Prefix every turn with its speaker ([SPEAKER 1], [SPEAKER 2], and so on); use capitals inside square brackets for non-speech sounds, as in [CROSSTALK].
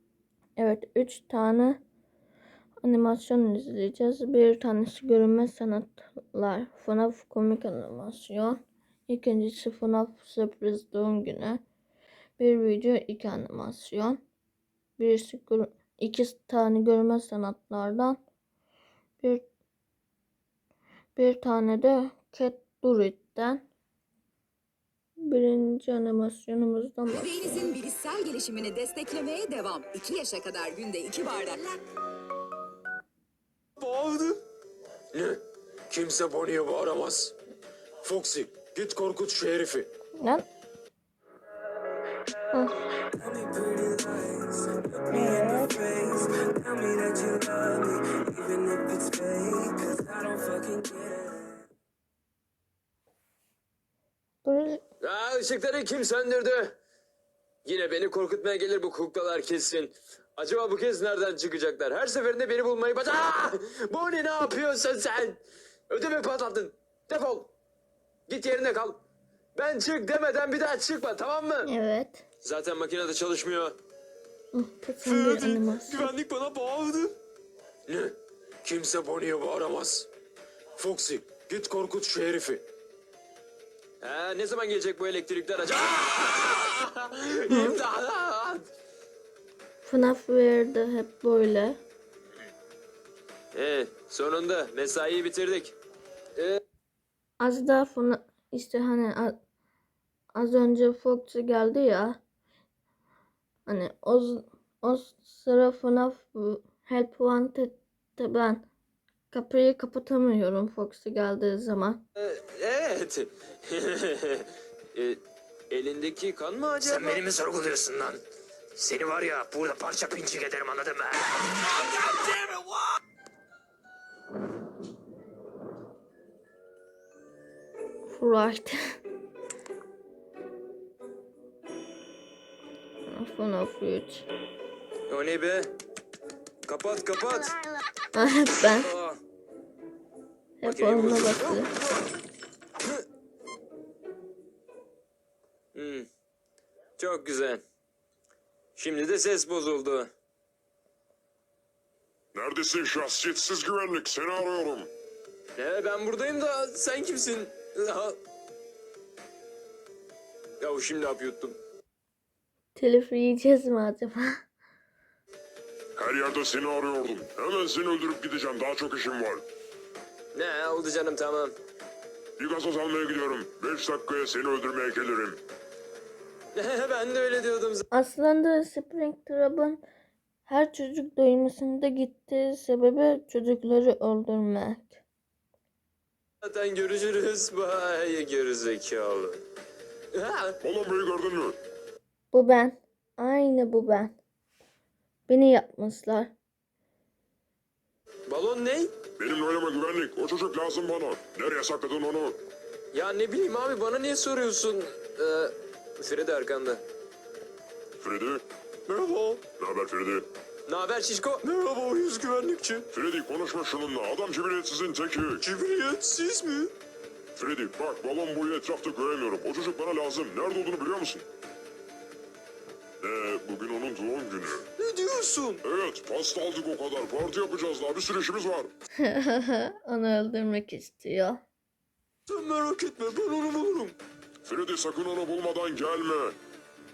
[SPEAKER 1] Evet 3 tane animasyon izleyeceğiz. Bir tanesi görünmez sanatlar. FNAF komik animasyon. İkincisi FNAF sürpriz doğum günü. Bir video iki animasyon. Birisi iki tane görünmez sanatlardan. Bir bir tane de Cat Durit'ten. Birinci animasyonumuzdan başlayalım.
[SPEAKER 2] Bebeğinizin bilişsel gelişimini desteklemeye devam. 2 yaşa kadar günde 2 bardak.
[SPEAKER 3] Bağırdı. Ne? Kimse Bonnie'ye bağıramaz. Foxy, git korkut şu herifi.
[SPEAKER 1] Lan. Hı. Böyle
[SPEAKER 3] Ha, ışıkları kim söndürdü? Yine beni korkutmaya gelir bu kuklalar kesin. Acaba bu kez nereden çıkacaklar? Her seferinde beni bulmayı baca... Aa! Bonnie ne yapıyorsun sen? Ödümü patlattın. Defol. Git yerine kal. Ben çık demeden bir daha çıkma tamam mı?
[SPEAKER 1] evet.
[SPEAKER 3] Zaten makine de çalışmıyor.
[SPEAKER 1] Animasyon.
[SPEAKER 3] güvenlik bana bağırdı. Ne? Kimse Bonnie'ye bağıramaz. Foxy, git korkut şu herifi. Ha, ne zaman gelecek bu elektrikler acaba? [LAUGHS] [LAUGHS] İmdat!
[SPEAKER 1] FNAF verdi hep böyle.
[SPEAKER 3] Ee, sonunda mesaiyi bitirdik. Ee,
[SPEAKER 1] Az daha FNAF işte hani az, az önce Foxy geldi ya. Hani o, o sıra FNAF Help Wanted'de ben kapıyı kapatamıyorum Foxy geldiği zaman.
[SPEAKER 3] e, evet. Ee, [LAUGHS] elindeki kan mı acaba?
[SPEAKER 4] Sen beni mi sorguluyorsun lan? Seni var ya burada parça pinçik ederim anladın mı?
[SPEAKER 1] Right. FNAF 3.
[SPEAKER 3] O ne be? Kapat kapat. [LAUGHS]
[SPEAKER 1] Ben.
[SPEAKER 3] Buldum.
[SPEAKER 1] basıyor.
[SPEAKER 3] Hmm. Çok güzel. Şimdi de ses bozuldu.
[SPEAKER 5] Neredesin şahsiyetsiz güvenlik? Seni arıyorum.
[SPEAKER 3] Ne ben buradayım da sen kimsin? Ha. Ya şimdi hap yuttum.
[SPEAKER 1] Telif yiyeceğiz mi acaba?
[SPEAKER 5] Her yerde seni arıyordum. Hemen seni öldürüp gideceğim. Daha çok işim var.
[SPEAKER 3] Ne oldu canım tamam.
[SPEAKER 5] Bir gazoz almaya gidiyorum. Beş dakikaya seni öldürmeye gelirim. [LAUGHS]
[SPEAKER 3] ben de öyle diyordum
[SPEAKER 1] Aslında Springtrap'ın her çocuk doymasında gittiği sebebi çocukları öldürmek.
[SPEAKER 3] zaten görüşürüz. Bay gerizekalı.
[SPEAKER 5] Balon Bey'i gördün mü?
[SPEAKER 1] Bu ben. Aynı bu ben. Beni yapmışlar.
[SPEAKER 3] Balon ne?
[SPEAKER 5] Benimle oynama güvenlik. O çocuk lazım bana. Nereye sakladın onu?
[SPEAKER 3] Ya ne bileyim abi bana niye soruyorsun? Ee, Freddy arkanda.
[SPEAKER 5] Freddy.
[SPEAKER 3] Merhaba.
[SPEAKER 5] Ne haber Freddy?
[SPEAKER 3] Ne haber şişko? Merhaba yüz güvenlikçi.
[SPEAKER 5] Freddy konuşma şununla. Adam cibiliyetsizin teki.
[SPEAKER 3] Cibriyetsiz mi?
[SPEAKER 5] Freddy bak balon boyu etrafta göremiyorum. O çocuk bana lazım. Nerede olduğunu biliyor musun? Ee, bugün onun doğum günü.
[SPEAKER 3] Ne diyorsun?
[SPEAKER 5] Evet, pasta aldık o kadar. Parti yapacağız daha. Bir sürü işimiz var. [LAUGHS]
[SPEAKER 1] Onu öldürmek istiyor.
[SPEAKER 3] Sen merak etme ben onu bulurum.
[SPEAKER 5] Freddy sakın onu bulmadan gelme.